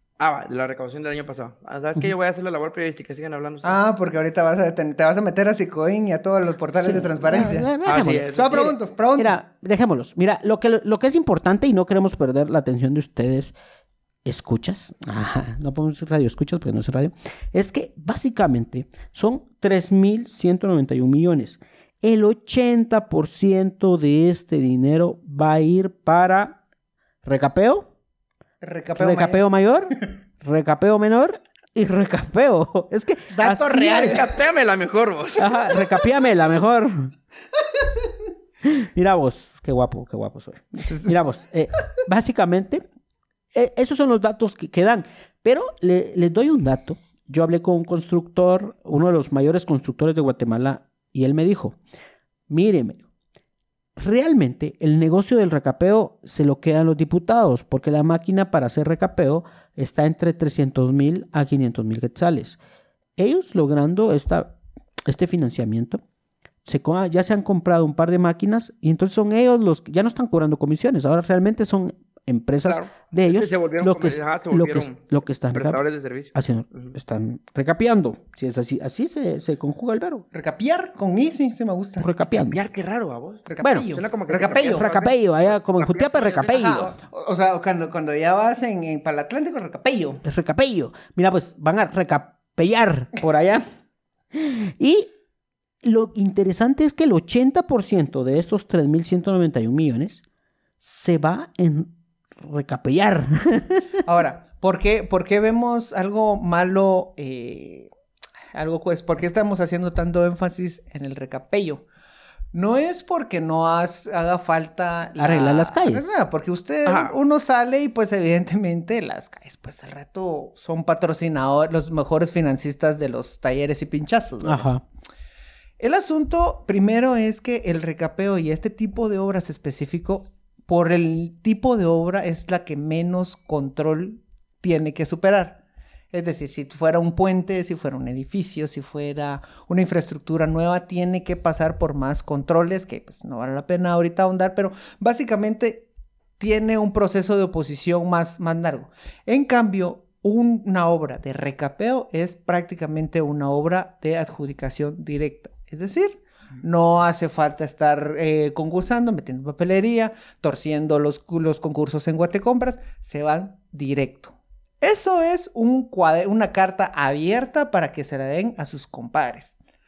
Ah, va, de la recaudación del año pasado. Ah, ¿Sabes qué? Yo voy a hacer la labor periodística, sigan hablando. ustedes. Ah, porque ahorita vas a te, vas a meter a Cicoin y a todos los portales de transparencia. Ah, Ah, sí, dejémoslo. es. Solo pregunto, pregunto. Mira, dejémoslos. Mira, lo que, lo que es importante y no queremos perder la atención de ustedes, escuchas, Ajá, no podemos decir radio escuchas porque no es radio, es que básicamente son 3.191 millones. El 80% de este dinero va a ir para recapeo, recapeo, recapeo mayor, recapeo menor y recapeo. Es que Dato así real. es. Recapéame la mejor voz. Ajá, recapíame la mejor. Mira vos, qué guapo, qué guapo soy. Mira vos, eh, básicamente, eh, esos son los datos que, que dan. Pero le- les doy un dato yo hablé con un constructor, uno de los mayores constructores de Guatemala, y él me dijo, míreme, realmente el negocio del recapeo se lo quedan los diputados, porque la máquina para hacer recapeo está entre 300 mil a 500 mil quetzales. Ellos logrando esta, este financiamiento, se, ya se han comprado un par de máquinas y entonces son ellos los que ya no están cobrando comisiones, ahora realmente son empresas de ellos lo, que, lo, que, lo que están de servicio. haciendo, están recapeando. Si es así, así se, se conjuga el verbo. Recapiar con i, sí, se me gusta. Recapeando. Recapiar, qué raro, a vos. Bueno, como que recapello. Recapello, allá como en Jutiapa, recapello. O, o, sea, cuando, cuando ya vas en, en para el Atlántico, recapello. Es recapello. Mira, pues van a recapellar por allá. y lo interesante es que el 80% de estos 3.191 millones se va en recapellar. Ahora, ¿por qué, ¿por qué, vemos algo malo? Eh, algo, pues, ¿por qué estamos haciendo tanto énfasis en el recapello? No es porque no haga falta arreglar las calles. porque usted, uno sale y pues evidentemente las calles, pues al rato son patrocinados los mejores financistas de los talleres y pinchazos. Ajá. El asunto primero es que el recapeo y este tipo de obras específico por el tipo de obra es la que menos control tiene que superar. Es decir, si fuera un puente, si fuera un edificio, si fuera una infraestructura nueva, tiene que pasar por más controles, que pues no vale la pena ahorita ahondar, pero básicamente tiene un proceso de oposición más, más largo. En cambio, una obra de recapeo es prácticamente una obra de adjudicación directa. Es decir, no hace falta estar eh, concursando, metiendo papelería, torciendo los, los concursos en Guatecompras, se van directo. Eso es un una carta abierta para que se la den a sus compadres.